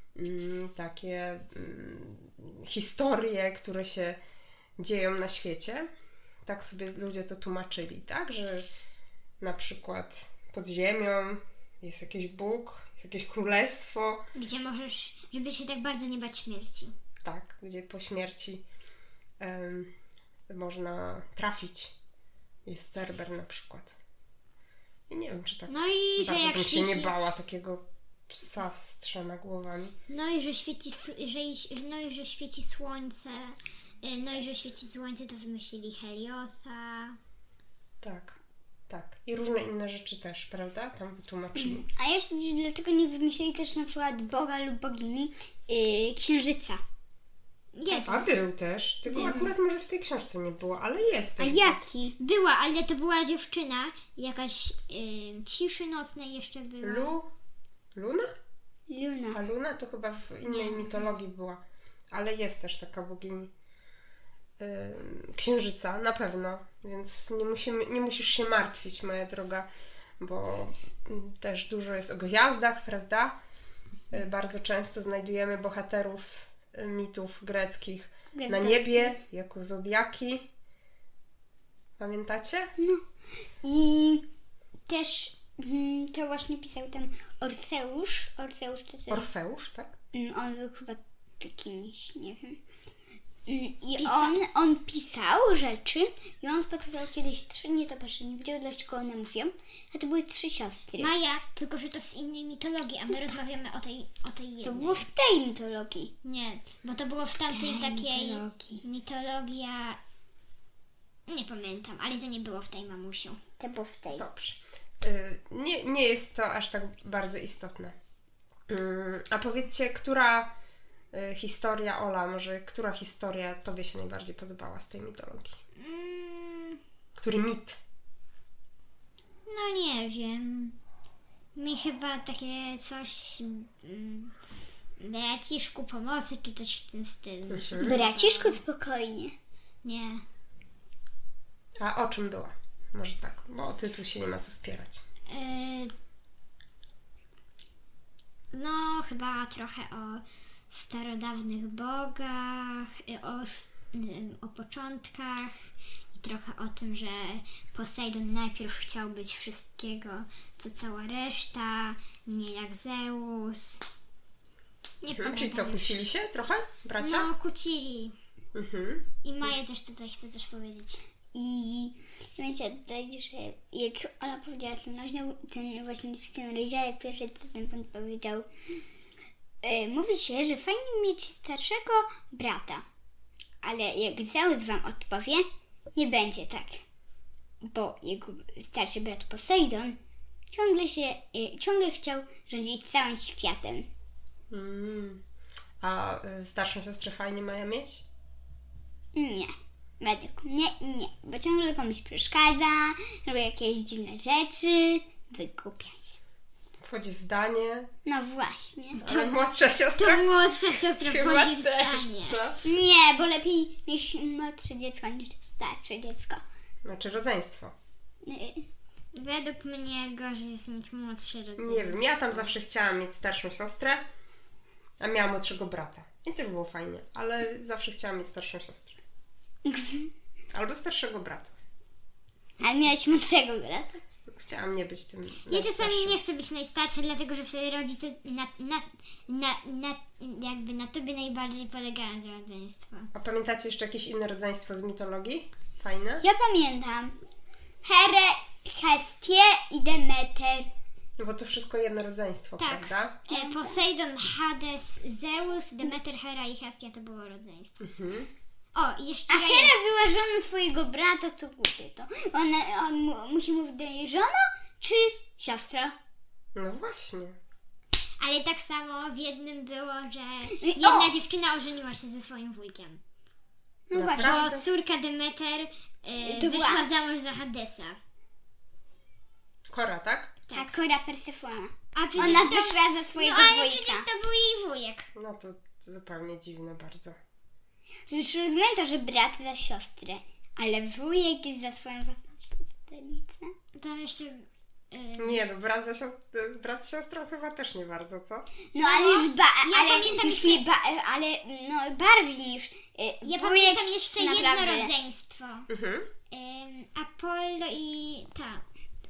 mm, takie mm, historie, które się dzieją na świecie. Tak sobie ludzie to tłumaczyli, tak? Że na przykład pod ziemią jest jakiś Bóg, jest jakieś królestwo, Gdzie możesz, żeby się tak bardzo nie bać śmierci. tak, gdzie po śmierci em, można trafić. Jest Cerber na przykład. I nie wiem, czy tak No i że bardzo jak bym się nie świeci, bała takiego psa z trzema głowami. no i że świeci, sł- że, i- no i że świeci słońce, y, no i że świeci słońce, to wymyślili Heliosa. Tak, tak. I różne inne rzeczy też, prawda? Tam Mm. wytłumaczyli. A ja się dziwię, dlaczego nie wymyślili też na przykład Boga lub bogini y, księżyca. Jest. A był też, tylko Był. akurat może w tej książce nie było, ale jest. A też. jaki? Była, ale to była dziewczyna, jakaś y, ciszy nocnej jeszcze była. Lu... Luna? A Luna. Luna to chyba w innej mitologii była, ale jest też taka bogini ym, księżyca, na pewno, więc nie, musimy, nie musisz się martwić, moja droga, bo mm, też dużo jest o gwiazdach, prawda? Y, Bardzo często znajdujemy bohaterów y, mitów greckich na niebie, jako zodiaki. Pamiętacie? I też mm, to właśnie pisał tam Orfeusz. Orfeusz to też. Orfeusz, tak? Mm, On był chyba t- kimś, nie wiem. Mm, I Pisa- on, on pisał rzeczy i on spotkał kiedyś trzy nietoperze. Nie wiedział dlaczego one mówią, a to były trzy siostry. Maja, tylko że to z innej mitologii, a my rozmawiamy o tej, o tej jednej. To było w tej mitologii. Nie, bo to było w tamtej Tej takiej mitologii. mitologia... Nie pamiętam, ale to nie było w tej mamusiu. To było w tej. Dobrze. Y, Nie, nie jest to aż tak bardzo istotne. Mm, A powiedzcie, która y, historia, Ola, może która historia Tobie się najbardziej podobała z tej mitologii? Mm, Który mit? No nie wiem. Mi chyba takie coś... Mm, braciszku pomocy czy coś w tym stylu. mi się- Mhm. Braciszku, spokojnie. Nie. A o czym była? Może tak, bo o tytuł się nie ma co spierać. Y, No, chyba trochę o starodawnych bogach, y, o, s- y, o początkach i trochę o tym, że Posejdon najpierw chciał być wszystkiego, co cała reszta, nie jak Zeus. Nie Mhm. Czyli co, pamiętam już. kłócili się trochę? Bracia? No, kłócili. Mhm. I Maja też tutaj chce coś powiedzieć. I wiecie, dodać, że jak ona powiedziała ten nośnią, ten właśnie w tym rozdziale pierwszy, to ten pan powiedział e, Mówi się, że fajnie mieć starszego brata, ale jak Zeus wam odpowie, nie będzie tak. Bo jego starszy brat Posejdon ciągle się, e, ciągle chciał rządzić całym światem. Mm. A y, starszą siostrę fajnie Maja mieć? Nie. Według mnie nie, bo ciągle komuś przeszkadza, robi jakieś dziwne rzeczy, wygłupia się. Wchodzi w zdanie, No właśnie. ale młodsza To siostra młodsza siostra Tak? chyba Tak. wchodzi w też, zdanie. co? Nie, bo lepiej mieć młodsze dziecko niż starsze dziecko. Znaczy rodzeństwo. Y, Według mnie gorzej jest mieć młodszy rodziny. Nie wiem, ja tam zawsze chciałam mieć starszą siostrę, a miałam młodszego brata. I też było fajnie, ale zawsze chciałam mieć starszą siostrę. Albo starszego brata. Ale miałeś młodszego brata. Chciałam nie być tym Ja czasami najstarszym. nie chcę być najstarsza, dlatego że wtedy rodzice na, na, na, na, jakby na tobie najbardziej polegają z rodzeństwa. E, A pamiętacie jeszcze jakieś inne rodzeństwo z mitologii? Fajne? Ja pamiętam. Here, Hestie i Demeter. No bo to wszystko jedno rodzeństwo, Tak. prawda? E, Poseidon, Hades, Zeus, Demeter, Hera i Hestia to było rodzeństwo. Mhm. O, i jeszcze A ja, Hera była żoną twojego brata, to głupie to. Ona, on mu, musi mówić do niej żona czy siostra? No właśnie. ale tak samo w jednym było, że jedna o! dziewczyna ożeniła się ze swoim wujkiem. No Dobra. właśnie. Bo Prawda. córka Demeter e, To była- wyszła za mąż za Hadesa. Kora, tak? Ta kora Persefona. A przecież Ona to... wyszła ze No swojego ale wujka. przecież to był jej wujek. No to, to zupełnie dziwne bardzo. Już rozumiem to, że brat za siostrę, ale wujek jest za swoją własną siostrzenicę. Tam jeszcze... e, Nie no, brat, za siostr- brat z siostrą chyba też nie bardzo, co? No ale już ba, Ja ale pamiętam już jeszcze- nie ba, ale no bardziej niż y, Ja wujek pamiętam jeszcze naprawdę. jedno rodzeństwo. Mhm. Ym, Apollo i ta